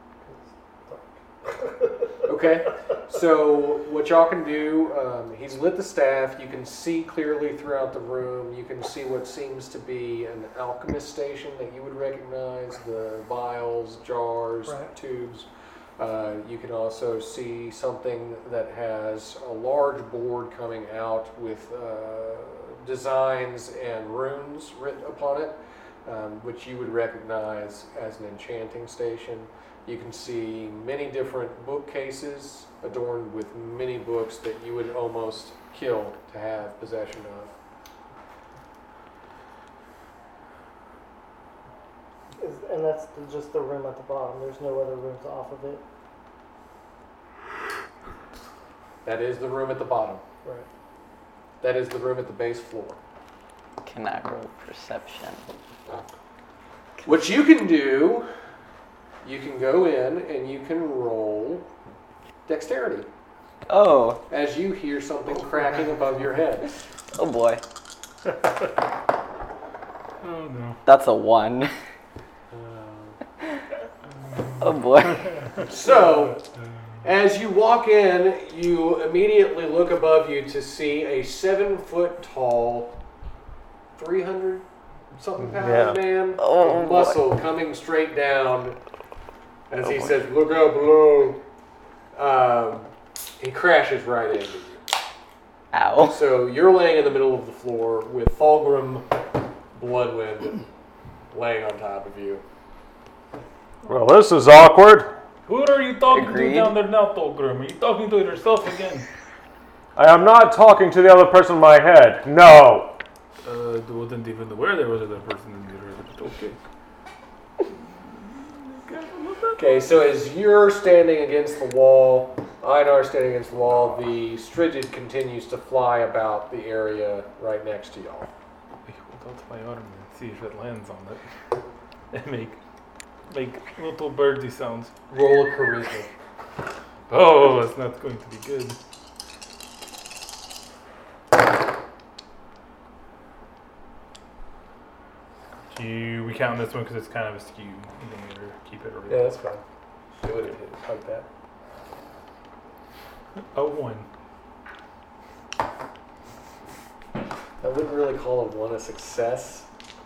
'cause it's dark. Okay, so what y'all can do, um, he's lit the staff. You can see clearly throughout the room. You can see what seems to be an alchemist station that you would recognize the vials, jars, Right. tubes. Uh, you can also see something that has a large board coming out with uh, designs and runes written upon it, um, which you would recognize as an enchanting station. You can see many different bookcases adorned with many books that you would almost kill to have possession of. Is, and that's the, just the room at the bottom. There's no other rooms off of it. That is the room at the bottom. Right. That is the room at the base floor. Can I roll perception? What you can do, you can go in and you can roll dexterity Oh, as you hear something cracking above your head. oh boy, Oh no. that's a one. oh boy. So, as you walk in, you immediately look above you to see a seven foot tall, 300 something pound Yeah. man Oh, with boy. muscle coming straight down as he boy. says, Look out below. Um, he crashes right into you. Ow. So you're laying in the middle of the floor with Fulgrim Bloodwind laying on top of you. Well, this is awkward. Who are you talking Agreed. to down there now, Tolgrim? Are you talking to yourself again? I am not talking to the other person in my head. No. Uh, I wasn't even aware there was another person in the room. but Okay. Okay, so as you're standing against the wall, Einar standing against the wall, the Strigid continues to fly about the area right next to y'all. I hold out my arm and see if it lands on it. And make make little birdie sounds. Roll a charisma. Oh, it's not going to be good. Do you- we count this one because it's kind of askew? You can either keep it or Yeah, that's fine. It would have hit like that. a one. I wouldn't really call a one a success,